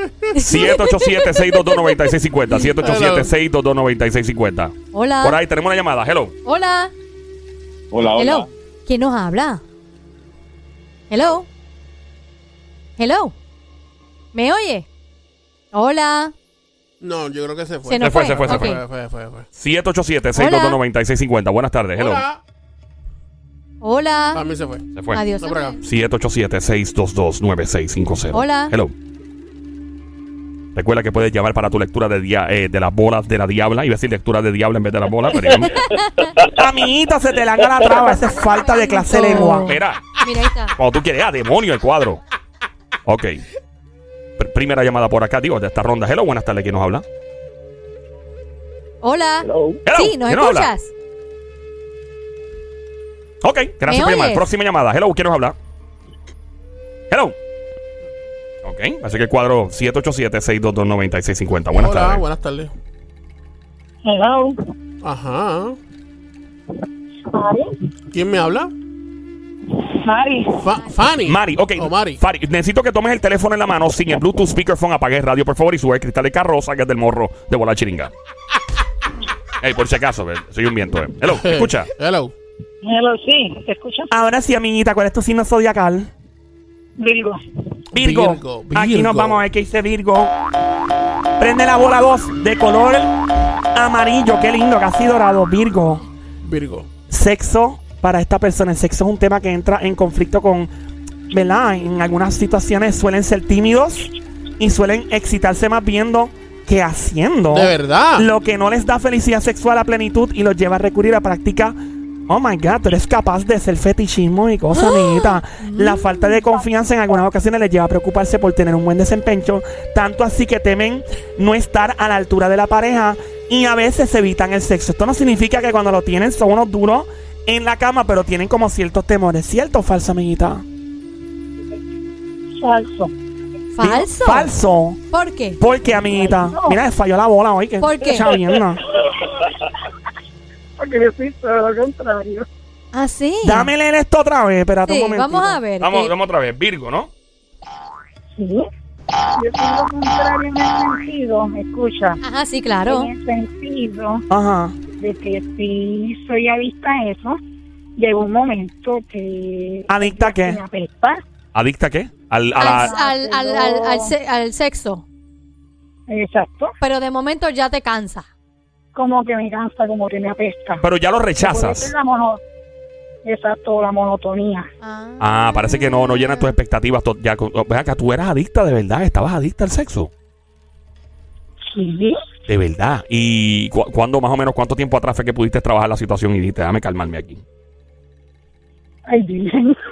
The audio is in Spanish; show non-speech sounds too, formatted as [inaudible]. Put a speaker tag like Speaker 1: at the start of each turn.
Speaker 1: 787-622-9650. 787-622-9650.
Speaker 2: Hola.
Speaker 1: Por ahí tenemos una llamada. Hello.
Speaker 2: Hola.
Speaker 3: Hola,
Speaker 2: Hello. ¿Quién nos habla? Hello. Hello. ¿Me oye? Hola.
Speaker 4: No, yo creo que se fue.
Speaker 2: Se nos
Speaker 1: fue,
Speaker 2: fue.
Speaker 1: se fue, se
Speaker 2: Ok.
Speaker 4: Fue, fue, fue, fue.
Speaker 1: 787-622-9650. Buenas tardes. Hello.
Speaker 4: Hola. Para
Speaker 1: Ah,
Speaker 2: Hola.
Speaker 4: mí se fue.
Speaker 1: Se fue.
Speaker 2: Adiós.
Speaker 4: No, por acá.
Speaker 1: 787-622-9650.
Speaker 2: Hola.
Speaker 1: Hello. Recuerdia que puedes llamar para tu lectura de, dia- eh, de las bolas de la diabla. Iba a decir lectura de diabla en vez de las bolas,
Speaker 2: [laughs]
Speaker 1: pero...
Speaker 5: Amiguita, se te la gana la traba. Esa es falta de clase de lengua.
Speaker 1: Mira.
Speaker 2: Mira, ahí está.
Speaker 1: Cuando tú quieres, ah, demonio el cuadro. Ok. Pr- primera llamada por acá, digo, de esta ronda. Hello, buenas tardes, ¿quién nos habla?
Speaker 2: Hola.
Speaker 1: Hello,
Speaker 2: Sí, ¿nos
Speaker 1: ¿quién habla?
Speaker 2: escuchas?
Speaker 1: Ok, gracias
Speaker 2: ¿Me
Speaker 1: por llamar.
Speaker 2: oyes?
Speaker 1: Próxima llamada. Hello, ¿quién nos habla? Hello. Ok, Ok, así que el cuadro 787-622-9650. Buenas
Speaker 4: Hola,
Speaker 1: tardes.
Speaker 4: buenas tardes.
Speaker 6: Hello.
Speaker 4: Ajá.
Speaker 6: Mari.
Speaker 4: ¿Quién me habla?
Speaker 6: Mari.
Speaker 4: Fa- Fanny.
Speaker 1: Mari, ok.
Speaker 4: O Oh, Mari.
Speaker 1: Fari, necesito que tomes el teléfono en la mano sin el Bluetooth speakerphone, apague el radio, por favor, y sube el cristal de carro, saques del morro de bola
Speaker 4: [laughs]
Speaker 1: chiringa. Ey, por si acaso, ve, soy un viento. eh. Hello,
Speaker 4: Eh,
Speaker 1: escucha.
Speaker 4: Hello.
Speaker 6: Hello, sí. ¿Te escuchas?
Speaker 5: Ahora sí, amiguita, ¿cuál es tu signo zodiacal?
Speaker 6: Virgo.
Speaker 5: Virgo.
Speaker 4: Virgo,
Speaker 5: Aquí nos
Speaker 4: Virgo.
Speaker 5: vamos a ver qué dice Virgo. Prende la bola 2 de color amarillo. Qué lindo, casi dorado. Virgo.
Speaker 4: Virgo.
Speaker 5: Sexo para esta persona. El sexo es un tema que entra en conflicto con. ¿Verdad? En algunas situaciones suelen ser tímidos y suelen excitarse más viendo que haciendo.
Speaker 4: De
Speaker 2: Ah.
Speaker 4: verdad.
Speaker 5: Lo que no les da felicidad sexual a plenitud y los lleva a recurrir a práctica. Oh my God, tú eres capaz de hacer fetichismo y cosas,
Speaker 2: [gasps]
Speaker 5: amiguita. La
Speaker 2: Mm.
Speaker 5: falta de confianza en algunas ocasiones les lleva a preocuparse por tener un buen desempeño, tanto así que temen no estar a la altura de la pareja y a veces evitan el sexo. Esto no significa que cuando lo tienen son unos duros en la cama, pero tienen como ciertos temores. ¿Cierto o falso, amiguita?
Speaker 6: Falso.
Speaker 2: Falso.
Speaker 5: Falso.
Speaker 2: ¿Por qué?
Speaker 5: ¿Por qué, amiguita? Mira, falló la bola hoy. Que
Speaker 2: ¿Por qué? [laughs]
Speaker 5: chavienda.
Speaker 6: Porque yo soy todo lo contrario.
Speaker 2: Ah, sí.
Speaker 5: Dame leer esto otra vez, espérate
Speaker 2: Sí,
Speaker 5: un momento.
Speaker 2: vamos a ver. eh,
Speaker 1: Vamos,
Speaker 2: que-
Speaker 1: vamos otra vez. Virgo, ¿no?
Speaker 6: Sí. Yo soy lo contrario en el sentido, me escucha.
Speaker 2: Ajá, sí, claro.
Speaker 6: En el sentido
Speaker 5: Ajá.
Speaker 6: de que si soy adicta a eso, llegó un momento que
Speaker 5: ¿Adicta a qué?
Speaker 6: me apesta.
Speaker 1: ¿Adicta qué? Al, a
Speaker 2: Al,
Speaker 1: la,
Speaker 2: al, al, al- al se- al sexo.
Speaker 6: Exacto.
Speaker 2: Pero de momento ya te cansa.
Speaker 6: Como que me cansa, como que me apesta.
Speaker 1: pero ya lo
Speaker 6: Por eso es
Speaker 1: rechazas.
Speaker 6: la mono- Exacto, la monotonía.
Speaker 1: Ah, parece que no, no llenan tus expectativas. to- Ya, con- oh, ven acá, tú eras adicta de verdad, estabas adicta al sexo.
Speaker 6: Sí.
Speaker 1: De verdad. ¿Y cu- cuándo más o menos, cuánto tiempo atrás fue que pudiste trabajar la situación y dijiste, déjame calmarme aquí?
Speaker 6: Ay, dicen.